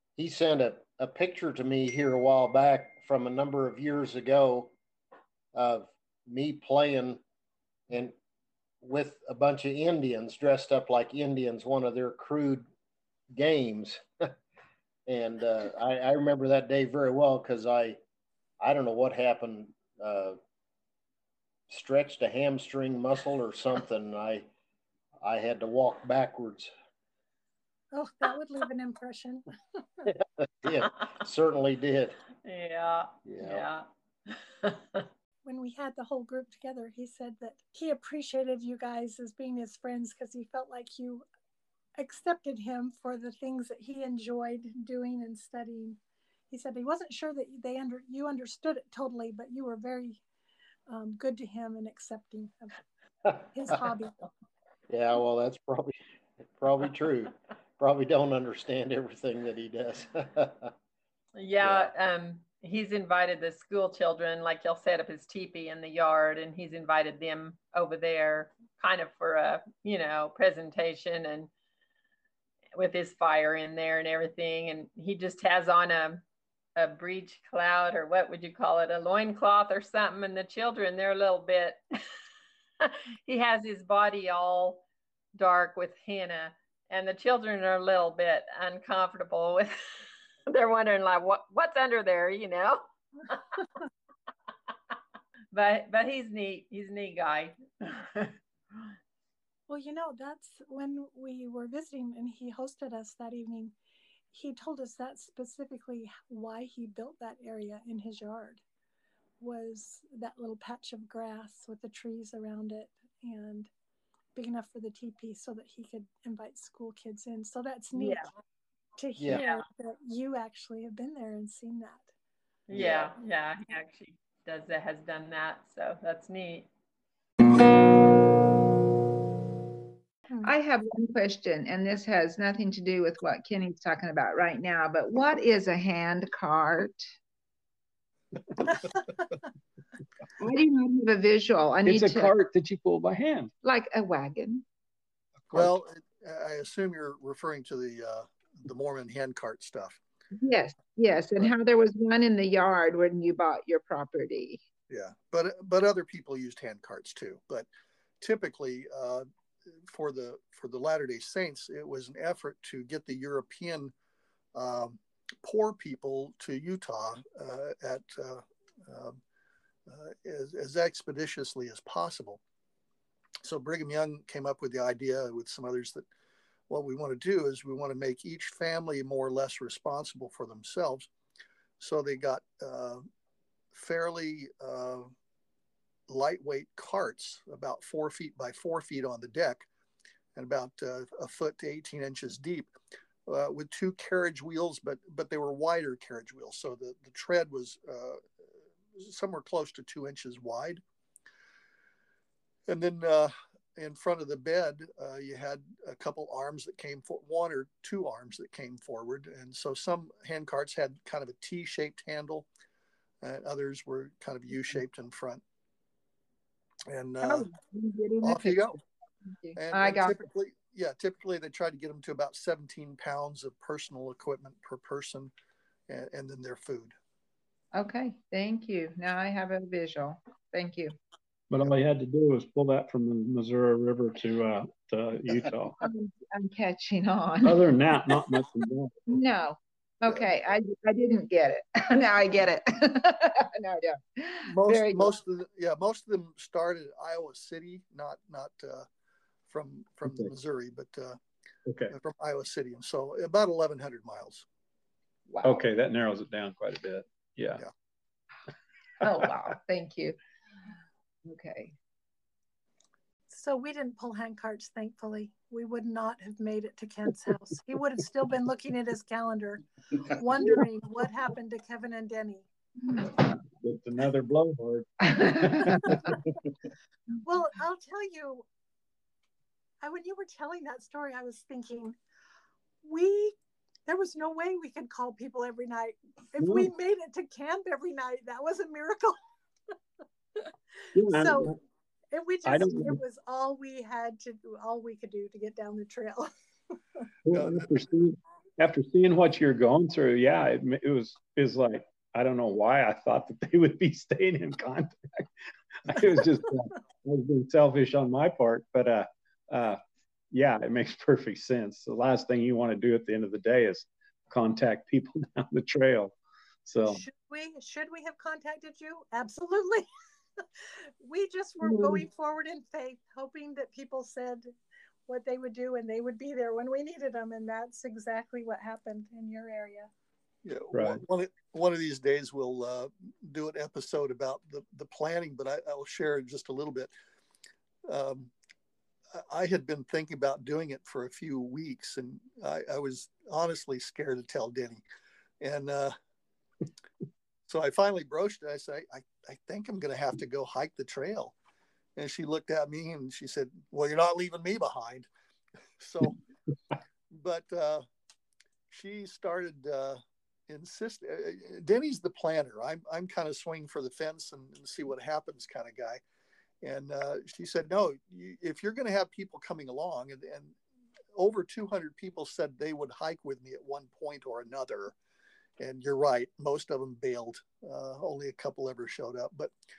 he sent a, a picture to me here a while back from a number of years ago of me playing and with a bunch of Indians dressed up like Indians, one of their crude games. and uh, I, I remember that day very well because I I don't know what happened, uh, stretched a hamstring muscle or something. I I had to walk backwards. Oh, that would leave an impression. Did certainly did. yeah, Yeah. yeah. When we had the whole group together, he said that he appreciated you guys as being his friends because he felt like you accepted him for the things that he enjoyed doing and studying. He said he wasn't sure that they under you understood it totally, but you were very um, good to him and accepting of his hobby. Yeah, well, that's probably probably true. Probably don't understand everything that he does. Yeah, um, he's invited the school children, like he'll set up his teepee in the yard and he's invited them over there kind of for a, you know, presentation and with his fire in there and everything. And he just has on a, a breech cloud or what would you call it? A loincloth or something. And the children, they're a little bit, he has his body all dark with henna and the children are a little bit uncomfortable with they're wondering like what what's under there you know but but he's neat he's a neat guy Well, you know, that's when we were visiting and he hosted us that evening. He told us that specifically why he built that area in his yard was that little patch of grass with the trees around it and big enough for the teepee so that he could invite school kids in. So that's neat Yeah. to Yeah. hear that you actually have been there and seen that. yeah yeah he actually does that has done that so that's neat I have one question, and this has nothing to do with what Kenny's talking about right now, but what is a hand cart? I do not have a visual. I need It's a to, cart that you pull by hand. like a wagon. Well, I assume you're referring to the uh, the Mormon hand cart stuff. Yes, yes, and how there was one in the yard when you bought your property. Yeah, but but other people used hand carts too. But typically, uh, for the for the Latter Day Saints, it was an effort to get the European um, poor people to Utah uh, at uh, um, uh, as, as expeditiously as possible. So Brigham Young came up with the idea with some others that what we want to do is we want to make each family more or less responsible for themselves. So they got uh, fairly uh, lightweight carts, about four feet by four feet on the deck, and about uh, a foot to 18 inches deep, uh, with two carriage wheels, but but they were wider carriage wheels, so the the tread was uh, somewhere close to two inches wide. And then uh, in front of the bed, uh, you had a couple arms that came for one or two arms that came forward, and so some hand carts had kind of a T-shaped handle, and others were kind of U-shaped in front. And uh, Oh, I'm getting the off you go. picture. Thank you. and, I got typically, yeah, typically they try to get them to about 17 pounds of personal equipment per person, and, and then their food. Okay, thank you. Now I have a visual. Thank you. But all he had to do was pull that from the Missouri River to, uh, to Utah. I'm, I'm catching on. Other than that, not much. No. Okay, I, I didn't get it. now I get it. no, I don't. Most Very good. most of the, yeah most of them started at Iowa City, not not uh, from from Okay. Missouri, but uh, Okay. from Iowa City, and so about 1,100 miles. Wow. Okay, that narrows it down quite a bit. Yeah. Oh, wow. Thank you. Okay. So we didn't pull hand carts, thankfully. We would not have made it to Ken's house. He would have still been looking at his calendar, wondering what happened to Kevin and Denny. It's another blowhard. Well, I'll tell you, I, when you were telling that story, I was thinking, we, there was no way we could call people every night. If we made it to camp every night, that was a miracle. So- And we just, it was all we had to do, all we could do to get down the trail. Well, after seeing, after seeing what you're going through, yeah, it, it was is like I don't know why I thought that they would be staying in contact. it was just uh, I was being selfish on my part, but uh, uh, yeah, it makes perfect sense. The last thing you want to do at the end of the day is contact people down the trail. So Should we, should we have contacted you? Absolutely. We just were Mm. going forward in faith, hoping that people said what they would do and they would be there when we needed them. And that's exactly what happened in your area. Yeah, Right. one, one of- these days we'll uh, do an episode about the, the planning, but I, I will share just a little bit. Um, I- I had been thinking about doing it for a few weeks, and I, I was honestly scared to tell Denny. And uh, so I finally broached it. I said, I, I think I'm going to have to go hike the trail. And she looked at me and she said, Well, you're not leaving me behind. So, but uh, she started uh, insist. uh, Denny's the planner. I'm I'm kind of swing for the fence and, and see what happens kind of guy. And uh, she said, no, you, if you're going to have people coming along, and, and over 200 people said they would hike with me at one point or another. And you're right, most of them bailed. Uh, only a couple ever showed up. But